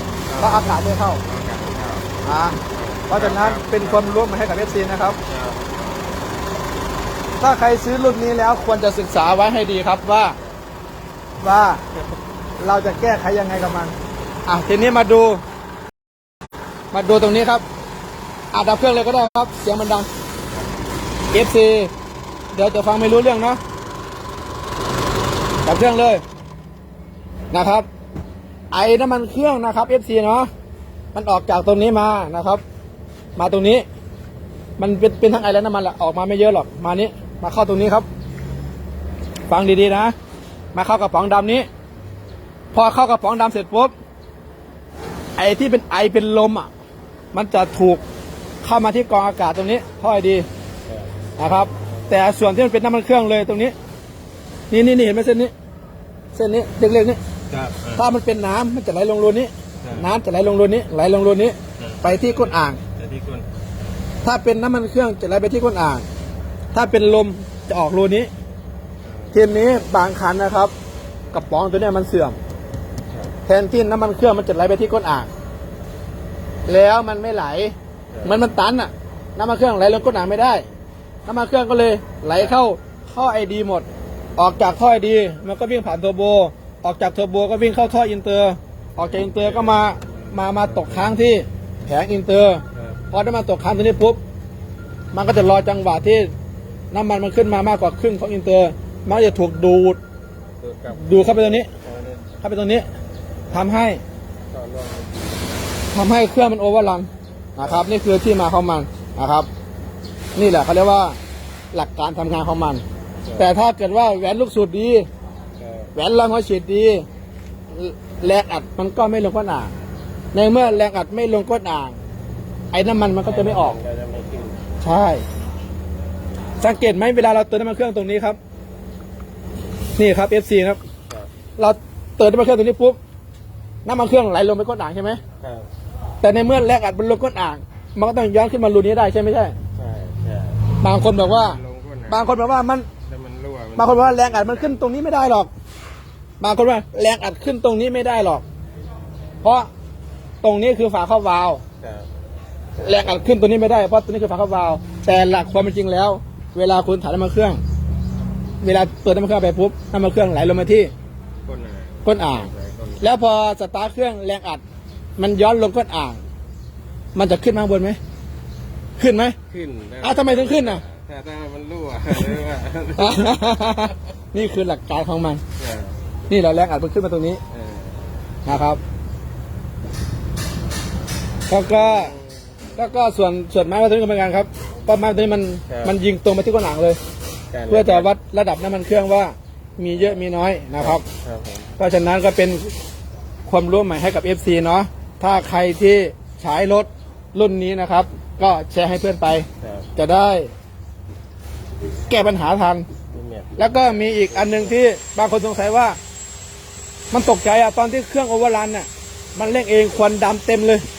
เพราะอากาศไม่เข้า อากาศไม่เข้า อ่าเพราะฉะนั้นเป็นความรู้มาให้กับ FC นะครับครับ ถ้าใครซื้อรุ่นนี้แล้วควรจะศึกษาไว้ให้ดีครับว่าว่าเราจะแก้ไขยังไงกับมันอะทีนี้มาดู มาดูตรงนี้ครับอาดับเครื่องเลยก็ได้ครับ เสียงมันดัง FC เดี๋ยวจะฟังไม่รู้เรื่องเนาะดับเครื่องเลยนะครับ ไอ้น้ำมันเครื่องนะครับ FC เนาะ มันออกจากตรงนี้มานะครับ มาตรงนี้ มันเป็นเป็นทั้งไอและน้ำมันแหละออกมาไม่เยอะหรอกมานี้มาเข้าตรงนี้ครับ ฟังดีๆนะ มาเข้ากระป๋องดำนี้ พอเข้ากระป๋องดำเสร็จปุ๊บไอที่เป็นไอเป็นลมอะ มันจะถูกเข้ามาที่กรองอากาศตรงนี้พ่อยดีนะครับ แต่ส่วนที่มันเป็นน้ำมันเครื่องเลยตรงนี้ นี่นี่นี่เห็นไหมเส้นนี้ เส้นนี้เล็กๆนี่ครับถ้ามันเป็นน้ำมันจะไหลลงรูนี้ครับ น้ำจะไหลลงรูนี้ ไหลลงรูนี้ ไปที่ก้นอ่างแต่ที่คุณถ้าเป็นน้ำมันเครื่องจะไหลไปที่ก้นอ่าง ถ้าเป็นลมจะออกรูนี้ทีนี้บางคันนะครับกระป๋องตัวเนี้ยมันเสื่อมครับแทนที่น้ำมันเครื่องมันจะไหลไปที่ก้นอ่าง แล้วมันไม่ไหล มันมันตันอะ น้ำมันเครื่องไหลลงก้นอ่างไม่ได้พน้ำมันเครื่องก็เลยไหลเข้าท่อไอดีหมด ออกจากท่อไอดี มันก็วิ่งผ่านเทอร์โบ ออกจากเทอร์โบก็วิ่งเข้าท่ออินเตอร์ ออกจากอินเตอร์ก็มามามาตกค้างที่แผงอินเตอร์ครับพอได้มาตกค้างตรงนี้ปุ๊บมันก็จะรอจังหวะที่น้ำมันมันขึ้นมามากกว่าครึ่งของอินเตอร์ มันก็จะถูกดูดตัวกลับดูดเข้าไปตรงนี้เอาเนี่ยเข้าไปตรงนี้ทำให้ต่อรองทำให้เครื่องมันโอเวอร์รันนะครับ นี่คือที่มาของมันนะครับ นี่แหละเขาเรียกว่าหลักการทำงานของมัน แต่ถ้าเกิดว่าแหวนลูกสูตรดีครับแหวนลำหัวฉีดดี แรงอัดมันก็ไม่ลงก้นอ่าง ในเมื่อแรงอัดไม่ลงก้นอ่าง ไอ้น้ำมันมันก็จะไม่ออกก็จะไม่ขึ้นใช่ สังเกตไหมเวลาเราเติมน้ำมันเครื่องตรงนี้ครับ นี่ครับ FC ครับ ครับเราเติมน้ำมันเครื่องตรงนี้ปุ๊บน้ำมันเครื่องไหลลงไปก้นอ่างใช่ไหมครับแต่ในเมื่อแรงอัดมันลงก้นอ่าง มันก็ต้องย้อนขึ้นมารูนี้ได้ใช่ไม่ใช่ ใช่ใช่บางคนบอกว่า ลงก้นนะบางคนบอกว่ามันแต่มันรั่วมันบางคนบอกว่าแรงอัดมันขึ้นตรงนี้ไม่ได้หรอก บางคนว่าแรงอัดขึ้นตรงนี้ไม่ได้หรอก เพราะตรงนี้คือฝาเข้าวาล์วครับแรงอัดขึ้นตรงนี้ไม่ได้เพราะตรงนี้คือฝาเข้าวาล์วแต่หลักความเป็นจริงแล้ว เวลาคุณถ่ายน้ำมันเครื่อง เวลาเปิดน้ำมันเครื่องไปปุ๊บน้ำมันเครื่องไหลลงมาที่ก้นอะก้นอ่างใช่ก้นแล้วพอสตาร์ทเครื่องแรงอัด มันย้อนลงก้นอ่าง มันจะขึ้นมาข้างบนไหมขึ้นไหมขึ้นอ้าวทำไมถึงขึ้นอะ ถ้าถ้ามันรั่วหรือว่า นี่คือหลักการของมันเออ นี่เราแรงอัดมันขึ้นมาตรงนี้เออนะครับแล้วก็แล้วก็ส่วนส่วนไม้วัตถุนี้ก็เหมือนกันครับก็ไม้วัตถุนี้มันมันยิงตรงไปที่ก้นหลังเลย การเพื่อจะวัดระดับน้ำมันเครื่องว่ามีเยอะมีน้อยนะครับ ครับผม เพราะฉะนั้นก็เป็นความรู้ใหม่ให้กับ FC เนาะ ถ้าใครที่ใช้รถรุ่นนี้นะครับ ก็แชร์ให้เพื่อนไป ครับจะได้ แก้ปัญหาทัน นี่เนี่ยแล้วก็มีอีกอันหนึ่งที่บางคนสงสัยว่า มันตกใจอะตอนที่เครื่องโอเวอร์รันน่ะมันเร่งเองควันดำเต็มเลย